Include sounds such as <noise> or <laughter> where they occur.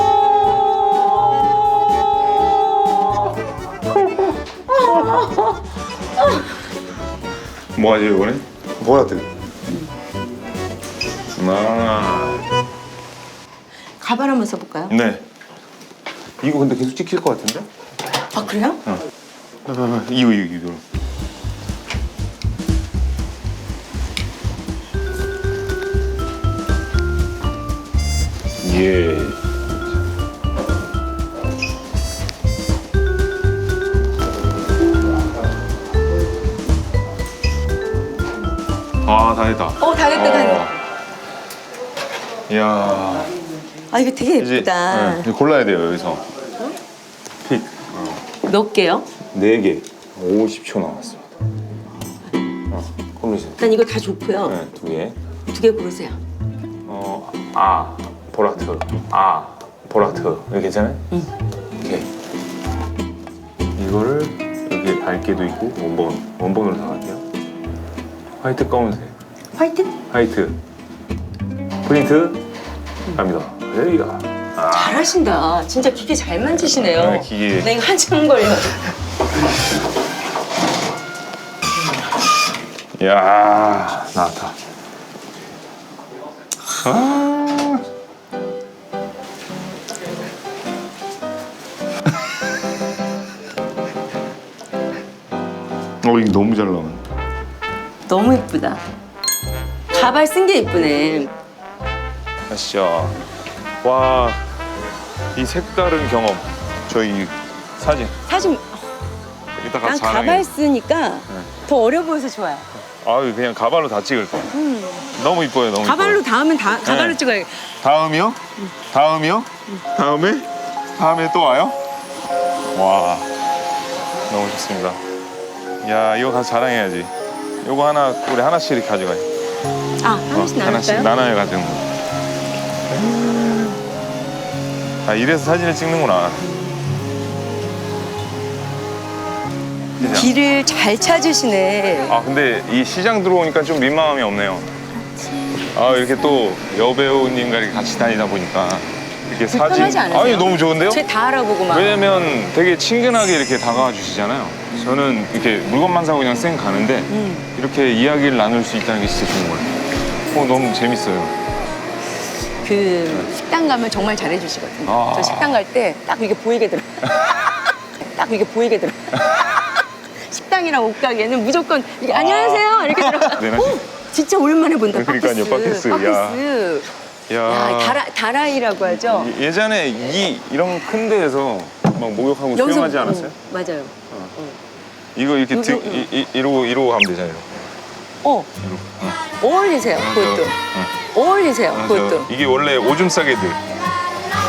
뭐 하지 이번에? 보라트. 아, 가발 한번 써볼까요? 네. 이거 근데 계속 찍힐 것 같은데? 아 그래요? 아, 이거 이거 이거. 예. 아, 다 됐다. 어 다 됐다 다 됐다. 이야. 아 이거 되게 이제 예쁘다. 네, 이거 골라야 돼요, 여기서. 픽. 몇 개요? 네 개. 50초 남았습니다. 어, 고르세요. 난 이거 다 좋고요. 네, 두 개. 두 개 고르세요. 어, 아, 보라트. 아, 보라트. 이거 괜찮아요? 응. 오케이. 이거를 여기 밝게도 있고 원본 원본으로 나갈게요. 화이트 검은색. 화이트? 화이트. 프린트 갑니다. 여기가. 아, 잘하신다. 진짜 기계 잘 만지시네요. 네, 기계. 나 이거 한참 걸려. 이야, 나왔다. 아. 어, 이거 너무 잘 나오네. 너무 예쁘다. 가발 쓴게 예쁘네. 아시죠? 와, 이 색다른 경험. 저희 사진. 사실 이따가 난 자랑해. 가발 쓰니까 더 어려 보여서 좋아요. 아유, 그냥 가발로 다 찍을 거야. 너무 이뻐요, 너무 가발로 이뻐요. 다음엔 다 가발로 네. 찍어야 다음이요? 다음이요? 다음에? 다음에 또 와요? 와, 너무 좋습니다. 야, 이거 가서 자랑해야지. 이거 하나 우리 하나씩 이렇게 가져가요. 아 하나씩 어, 하나씩 나눌까요? 나눠요 가지고. 아 이래서 사진을 찍는구나. 시장. 길을 잘 찾으시네. 아 근데 이 시장 들어오니까 좀 민망함이 없네요. 아 이렇게 또 여배우님과 이렇게 같이 다니다 보니까 이렇게 사진. 불편하지 않으세요? 아니 너무 좋은데요? 쟤다 알아보고 막. 왜냐면 되게 친근하게 이렇게 다가와 주시잖아요. 저는 이렇게 물건만 사고 그냥 쌩 가는데 음. 이렇게 이야기를 나눌 수 있다는 게 진짜 좋은 거예요. 어 너무 재밌어요. 그 식당 가면 정말 잘해주시거든요. 아. 저 식당 갈 때 딱 이게 보이게 들어. <laughs> 딱 이게 보이게 들어. <laughs> 식당이랑 옷가게는 무조건 이렇게 안녕하세요 이렇게 들어. <laughs> 네, 네. 오, 진짜 오랜만에 본다. 그러니까요, 빡키스. 빡키스. 야. 야, 야, 다라, 다라이라고 하죠. 예- 예전에 이 이런 큰 데에서 막 목욕하고 수영하지 않았어요? 음, 맞아요. 이거 이렇게 요- 드, 요- 요. 이, 이, 이러고 이러고 하면 되잖아요. 어. 어. 어울리세요, 그것도. 어울리세요, 아, 그것도. 저, 이게 원래 오줌 싸개들. <laughs>